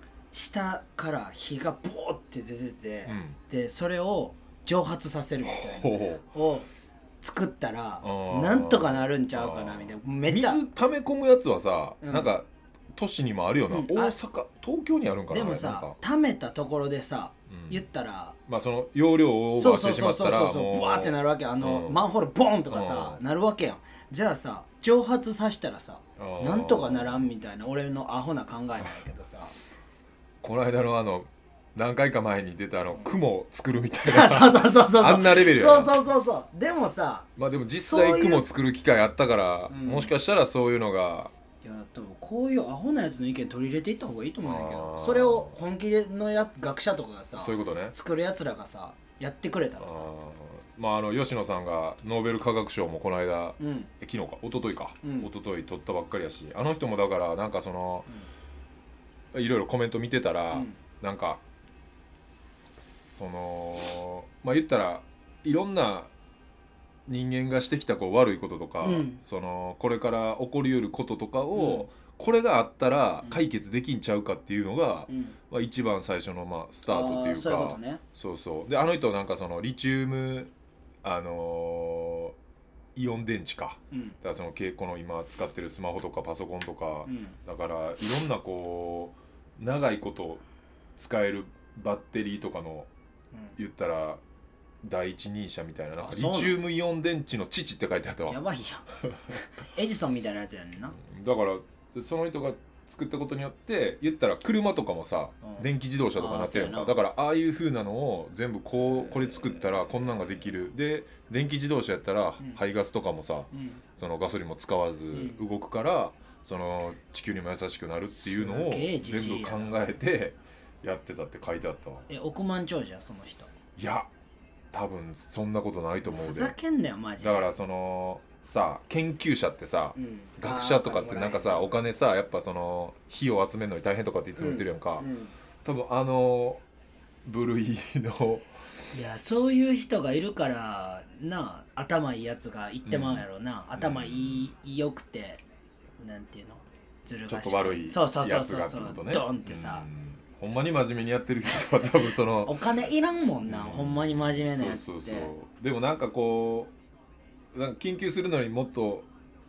下から火がボーって出てて、うんでそれを蒸発させるみたいなほうほうを作ったらあーなんとかなるんちゃうかなみたいなめっちゃ水溜め込むやつはさ、うんなんか都市にもあるよな、うん大阪東京にあるんかなでもなんさか溜めたところでさうん言ったら、まあその容量をオーバそーうしそてうしそまうったそうらそうそうもうブワーってなるわけあの、うんマンホールボーンとかさ、うんなるわけやんじゃあさ蒸発させたらさあーなんとかならんみたいな俺のアホな考えなんやけ どさこの間のあの何回か前に出たあの雲を作るみたい なそうそうそうそうあんなレベルそやなうそうそうそうでもさまあでも実際そういう雲を作る機会あったからうんもしかしたらそういうのがいや多分こういうアホなやつの意見取り入れていった方がいいと思うんだけどあーそれを本気でのや学者とかがさそういうことね作るやつらがさやってくれたあらさーまああの吉野さんがノーベル化学賞もこの間うんえ昨日か一昨日か、うん一昨日取ったばっかりやしあの人もだからなんかその、いろいろコメント見てたら、うんなんかそのまあ言ったらいろんな人間がしてきたこう悪いこととか、うんそのこれから起こりうることとかを、うんこれがあったらうん解決できんちゃうかっていうのが、うんまあ、一番最初のまあスタートってあいーうかそういうことねそうそうであの人なんかそのリチウムあのーイオン電池かうんだからそのけこの今使ってるスマホとかパソコンとか、うんだからいろんなこう長いこと使えるバッテリーとかの言ったら第一人者みたいななんかあそうなリのチウムイオン電池の父って書いてあったうわんやばい やんエジソンみたいなやつやねんなだからその人が作ったことによって言ったら車とかもさ、うん電気自動車とかなってるやんあーかそだうからああいう風なのを全部こへーうこれ作ったらこんなんができるで電気自動車やったらうん排ガスとかもさ、うんそのガソリンも使わずん動くから、その地球にも優しくなるっていうのをすげえ全じじい部や考なえてやってたって書いてあったわえ億万長者その人いや多分そんなことないと思ふうでざけんなよマジでだからそのさ研究者ってさ、うん学者とかってなんかさおあー金さやっぱその費用集めるのに大変とかっていつも言ってるやんか、うん多分あの部類のいやそういう人がいるからなあ頭いいやつが言ってまうんやろな、頭いい、良くてなんていうのずるちょ賢っと悪いやつそうそがうっそうそうてことねドンってさ、うんほんまに真面目にやってる人は多分そのお金いらんもんな、うんほんまに真面目なそうやつってそうそうでもなんかこうなんか研究するのにもっと